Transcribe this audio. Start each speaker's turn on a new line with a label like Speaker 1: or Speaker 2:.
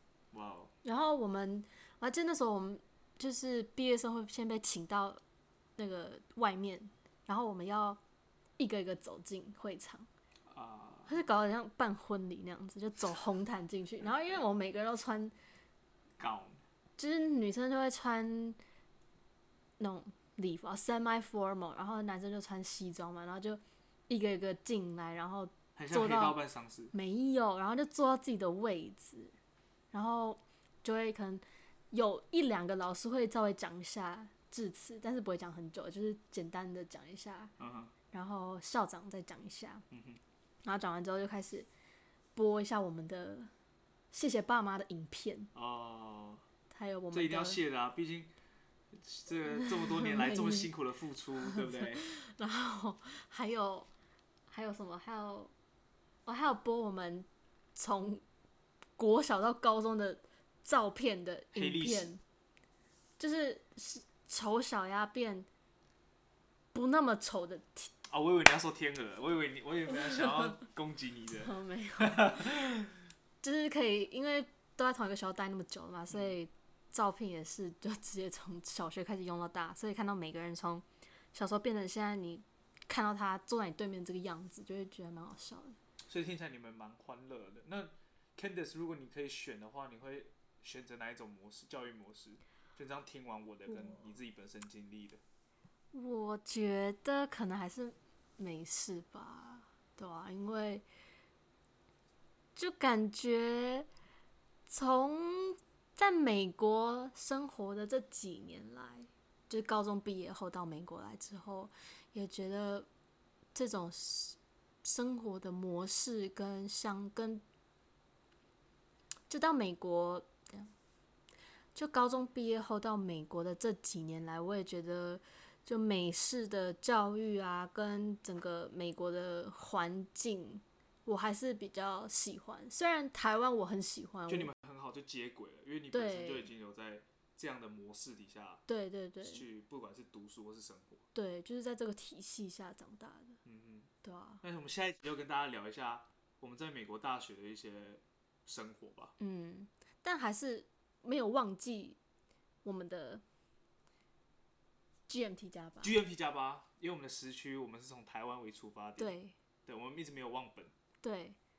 Speaker 1: 哼，哇哦，
Speaker 2: 然后我们我还记得那时候我们就是毕业生会先被请到那个外面，然后我们要一个一个走进会场，
Speaker 1: 啊、
Speaker 2: 他就搞得像办婚礼那样子，就走红毯进去。然后因为我们每个人都穿，
Speaker 1: 搞
Speaker 2: 就是女生就会穿那种礼服啊，semi formal，然后男生就穿西装嘛，然后就一个一个进来，然后
Speaker 1: 很像
Speaker 2: 做
Speaker 1: 黑
Speaker 2: 到
Speaker 1: 道办丧事。
Speaker 2: 没有，然后就坐到自己的位置，然后就会可能有一两个老师会稍微讲一下致辞，但是不会讲很久，就是简单的讲一下，
Speaker 1: 嗯哼，
Speaker 2: 然后校长再讲一下，
Speaker 1: 嗯哼
Speaker 2: 然后讲完之后就开始播一下我们的谢谢爸妈的影片，
Speaker 1: 哦，
Speaker 2: 还有我
Speaker 1: 这
Speaker 2: 们
Speaker 1: 一定要
Speaker 2: 的，
Speaker 1: 谢的啊，毕竟这个这么多年来
Speaker 2: 没
Speaker 1: 这么辛苦的 付出，对不对？
Speaker 2: 然后还有还有什么？还有我、还有播我们从国小到高中的照片的
Speaker 1: 黑
Speaker 2: 影
Speaker 1: 历史
Speaker 2: 片，就是是丑小鸭变不那么丑的
Speaker 1: 啊，我以为你要说天鹅，我以为你，我以为你要想要攻击你的。
Speaker 2: 哦，没有，就是可以，因为都在同一个学校待那么久了嘛，所以照片也是就直接从小学开始用到大，所以看到每个人从小时候变成现在你看到他坐在你对面这个样子，就会觉得蛮好笑的。
Speaker 1: 所以听起来你们蛮欢乐的。那 Candice，如果你可以选的话，你会选择哪一种模式？教育模式？就这样听完我的跟你自己本身经历的，
Speaker 2: 我觉得可能还是没事吧，对啊，因为就感觉从在美国生活的这几年来，就是高中毕业后到美国来之后，也觉得这种 s- 生活的模式跟相跟就到美国，就高中毕业后到美国的这几年来，我也觉得。就美式的教育啊，跟整个美国的环境，我还是比较喜欢。虽然台湾我很喜欢，
Speaker 1: 就你
Speaker 2: 我
Speaker 1: 们很好就接轨了，因为你本身就
Speaker 2: 对
Speaker 1: 已经有在这样的模式底下
Speaker 2: 对对对
Speaker 1: 去，不管是读书或是生活。
Speaker 2: 对，就是在这个体系下长大的，
Speaker 1: 嗯哼，
Speaker 2: 对啊，
Speaker 1: 那我们下一集要跟大家聊一下我们在美国大学的一些生活吧。
Speaker 2: 嗯，但还是没有忘记我们的 GMT 加吧，
Speaker 1: GMP 加八，因为我们的时区我们是从台湾为出发点，，
Speaker 2: 对
Speaker 1: 对，我们一直没有忘本
Speaker 2: 对，